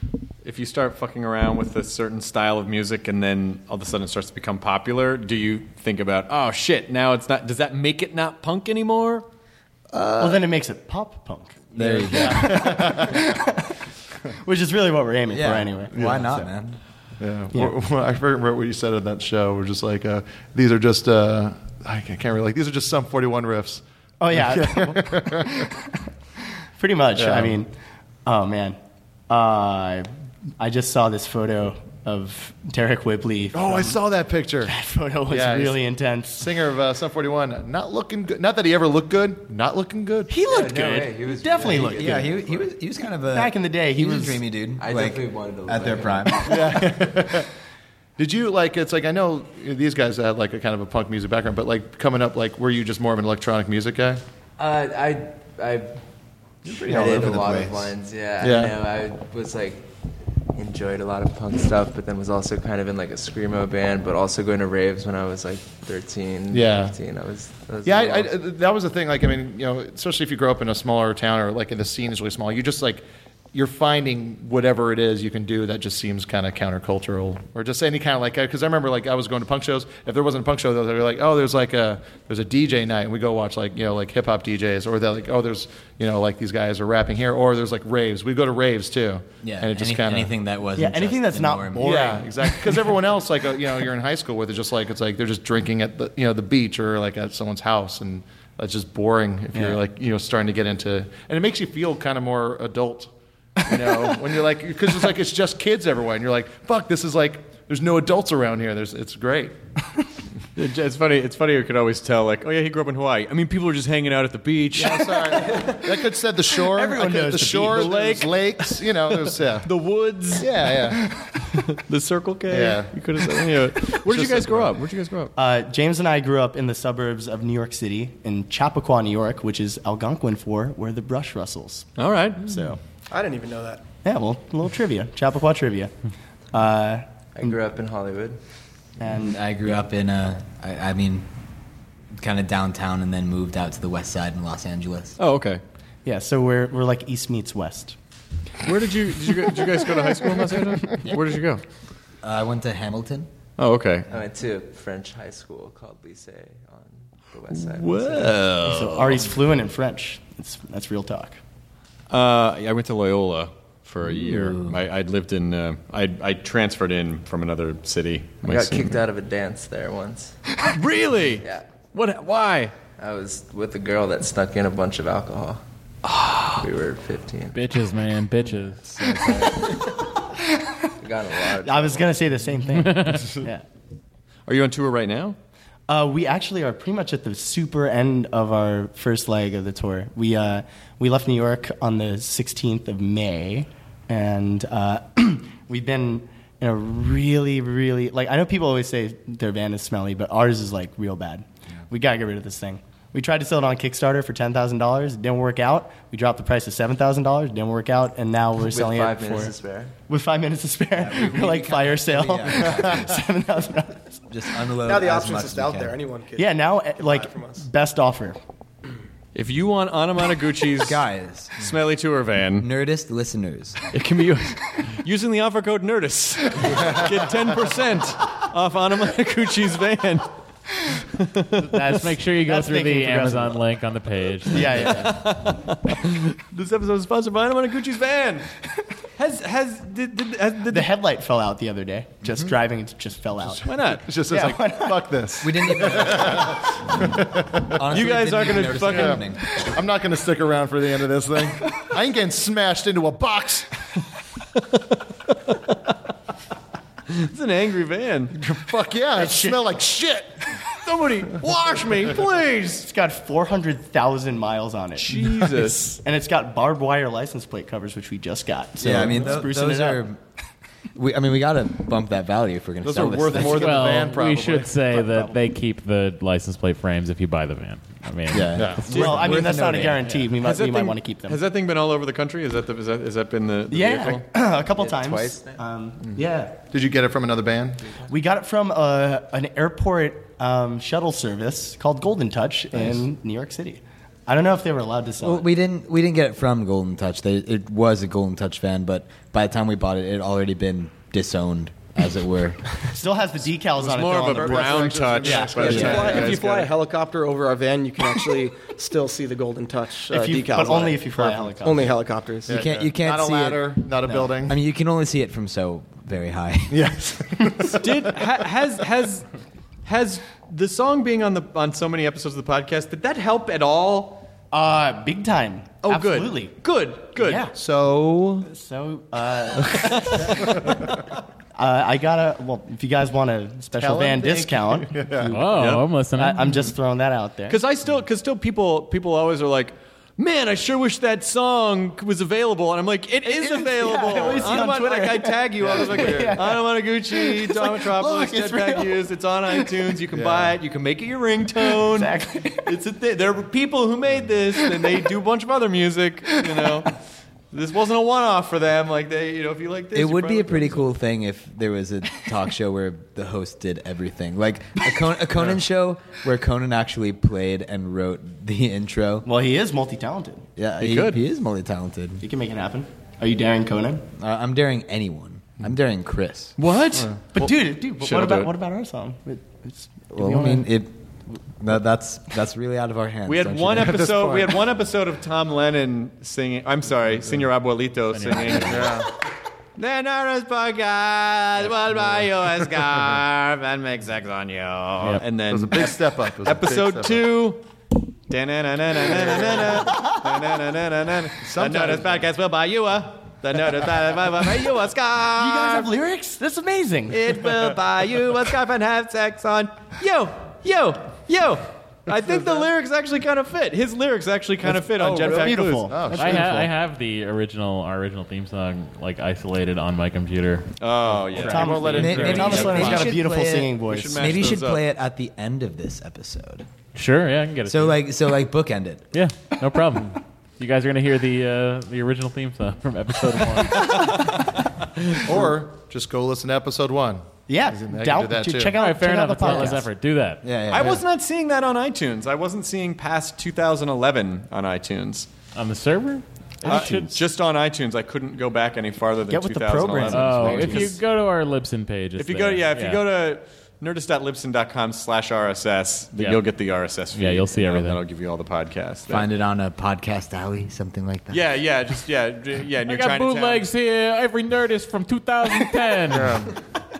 if you start fucking around with a certain style of music and then all of a sudden it starts to become popular? Do you think about oh shit now it's not? Does that make it not punk anymore? well, then it makes it pop punk. There you go. Which is really what we're aiming for anyway. Why Yeah, not, so. Yeah. man? Yeah. Well, well, I forget what you said on that show. We're just like, uh, these are just, uh, I can't really, like, these are just some 41 riffs. Oh yeah, pretty much. Yeah. I mean, oh man, uh, I just saw this photo of Derek Whibley. Oh, I from- saw that picture. That photo was really intense. Singer of uh, Sum 41, not looking good. Not that he ever looked good, not looking good. He looked good. Definitely looked Yeah, good. he, he was he was kind of a Back in the day, he was, was- a dreamy dude. I like, definitely wanted to look at their prime. like Did you like? It's like I know these guys had like a kind of a punk music background, but like coming up, like were you just more of an electronic music guy? Uh, I I pretty all shredded over a the lot place. of lines. Yeah, Yeah. I know. I was like enjoyed a lot of punk stuff, but then was also kind of in like a screamo band, but also going to raves when I was like 13, Yeah. 15. I was, I was Yeah, I, I, involved. that was the thing. Like, I mean, you know, especially if you grow up in a smaller town or like the scene is really small, you just like you're finding whatever it is you can do that just seems kind of countercultural or just any kind of like. Because I remember like I was going to punk shows. If there wasn't a punk show, they'd be like, oh, there's like a there's a DJ night, and we go watch like you know like hip hop DJs, or they're like, oh, there's you know like these guys are rapping here, or there's like raves. We go to raves too. Yeah, and it just any- kind of anything that wasn't Yeah, anything just that's the not norm. boring. yeah, exactly. Because everyone else, like uh, you know, you're in high school with it. Just like it's like they're just drinking at the you know the beach or like at someone's house, and that's just boring. If you're Yeah. like you know starting to get into, and it makes you feel kind of more adult, you know, when you're like because it's like it's just kids everywhere, and you're like, fuck, this is like there's no adults around here. There's it's great. It's funny. It's funny. You could always tell like oh yeah he grew up in Hawaii. I mean people are just hanging out at the beach. I could said the shore. Oh, Everyone I could- knows the the shore, beach. The there's lake. lakes. You know, there's yeah. the woods. Yeah, yeah. the Circle K. Yeah. You could have said. Anyway. Where did you Just guys grow up? Where'd you guys grow up? Uh, James and I grew up in the suburbs of New York City, in Chappaqua, New York, which is Algonquin for where the brush rustles. All right. So, I didn't even know that. yeah, well, a little trivia, Chappaqua trivia. Uh, I grew up in Hollywood. And I grew up in a, I, I mean, kind of downtown, and then moved out to the west side in Los Angeles. Oh, okay. Yeah, so we're we're like east meets west. Where did you did you, go, did you guys go to high school in Los Angeles? Where did you go? Uh, I went to Hamilton. Oh, okay. I went to a French high school called Lycée on the West Side. Whoa. So Ari's fluent in French. It's, that's real talk. Uh, I went to Loyola for a year. Ooh. I, I'd lived in. Uh, I I transferred in from another city. I got kicked out of a dance there once. really? Yeah. What? Why? I was with a girl that snuck in a bunch of alcohol. we were 15. Bitches, man, bitches. We got in a lot. Of I was going to say the same thing. yeah. Are you on tour right now? Uh, we actually are pretty much at the super end of our first leg of the tour. We uh, we left New York on the 16th of May, and uh, we've been in a really, really like I know people always say their band is smelly, but ours is like real bad. We gotta get rid of this thing. We tried to sell it on Kickstarter for ten thousand dollars. It didn't work out. We dropped the price to seven thousand dollars. Didn't work out, and now we're With selling five it for minutes to spare. with five minutes to spare. we- we like kinda- fire sale, yeah. seven thousand dollars. Just unload. Now the as option's much just as we out can. there. Anyone can Yeah, now eh, like best offer. If you want Anamanaguchi's guys smelly tour van, Nerdist listeners, it can be yours using the offer code Nerdist. Get ten percent off Anamanaguchi's van. Just make sure you go through the Amazon link on the page. Yeah, yeah. this episode is sponsored by Anamanaguchi's van. Has has did, did, has did the headlight fell out the other day? Just Mm-hmm. driving, it just fell out. why not? It's just it's Yeah, like, why fuck this. We didn't even. Honestly, you guys didn't even aren't going to notice it fucking. happening. I'm not going to stick around for the end of this thing. I ain't getting smashed into a box. It's an angry van. Fuck yeah, it smelled like shit. Somebody wash me, please. It's got four hundred thousand miles on it. Jesus. and it's got barbed wire license plate covers, which we just got. So yeah, I mean, it's tho- sprucing those it up. are. We, I mean, we gotta bump that value if we're gonna Those sell are this worth thing. more than well, the van, probably. we should say that they keep the license plate frames if you buy the van. I mean, Yeah. Yeah. it's Well, worth- I mean, worth that's not a noting. guarantee. We might, Has that we might thing- want to keep them. Has that thing been all over the country? Is that the, is that, has that been the, the yeah, vehicle? a couple Yeah, times. twice Um, Yeah, Did you get it from another band? we got it from uh, an airport um, shuttle service called Golden Touch in New York City. I don't know if they were allowed to sell Well, it. we didn't we didn't get it from Golden Touch. They, it was a Golden Touch van, but by the time we bought it, it had already been disowned, as it were. Still has the decals on it. more though, of on a the- brown touch. Yeah. by the If you time fly, you if guys you fly got a it. helicopter over our van, you can actually still see the golden touch uh, If you- decals. but on only it. if you fly a helicopter. Only helicopters. You can't you can't not a see ladder, it. not a building. I mean, you can only see it from so very high. yes. did ha, has has has the song being on the on so many episodes of the podcast did that help at all? Uh, big time. Oh, Absolutely. good, good, good. Yeah. So So, uh, uh, I got a, well, if you guys want a special Tell 'em van thank discount, you- Oh, Yep. I'm listening. I, I'm just throwing that out there. Because I still because still people people always are like. Man, I sure wish that song was available. And I'm like, it is available. yeah, I always see it on Anamon- like, Twitter. I tag you. I was like, Anamanaguchi, Don Metropolis, look, it's Jetpack real. Used. It's on iTunes. You can buy it. You can make it your ringtone. Exactly. It's a thing. There are people who made this, and they do a bunch of other music. You know, this wasn't a one-off for them. Like they, you know, if you like this, It you would be probably- a pretty cool thing if there was a talk show where the host did everything, like a, Con- a Conan show where Conan actually played and wrote the intro. well, he is multi talented. Yeah, He could. He is multi-talented. You can make it happen. Are you daring Conan? Uh, I'm daring anyone. I'm daring Chris. What? But dude, dude, but shit, what I'll do about it. what about our song? It- it's- do we Well, I wanna- mean, it. No, that's that's really out of our hands. We don't had you one think? episode. We point. had one episode of Tom Lennon singing. I'm sorry, Senor Abuelito singing. Then our podcast will buy you a scarf and make sex on you. And then it was a big step up. It was a big episode step up. two. Da-na-na-na-na-na-na-na. The Notice Podcast will buy you a. The Notice Podcast will buy you a you guys scarf. have lyrics? That's amazing. It will buy you a scarf and have sex on you, you, you. I think the lyrics actually kind of fit. His lyrics actually kind of fit on Jetpack oh, beautiful. Blues. Oh, I, shit. ha- I have the original, our original theme song, like isolated on my computer. Oh yeah. Tom, won't let it May- through. maybe Thomas you should- Lennon's maybe got you a should beautiful play it- singing voice. should match Maybe you should those up. play it at the end of this episode. Sure, yeah, I can get it. So like, so like bookend it. yeah, no problem. you guys are gonna hear the uh, the original theme song from episode one. Or just go listen to episode one. Yeah, I can do down- that, ch- too. check All out, right, fair check enough. out It's the not less podcast. effort. Do that. Yeah, yeah. I was not seeing that on iTunes. I wasn't seeing past 2011 on iTunes. On the server. Uh, just on iTunes, I couldn't go back any farther than Get with the 2011. program. Oh, if you go to our Libsyn page, it's if you go, there. yeah, if you go to Nerdist.libson.com slash RSS. Yeah. You'll get the RSS feed. Yeah, you'll see and everything. That'll give you all the podcasts. Find it on a podcast alley, something like that. Yeah, yeah, just, yeah, d- yeah. And I you're got trying to bootlegs here. Every Nerdist from 2010.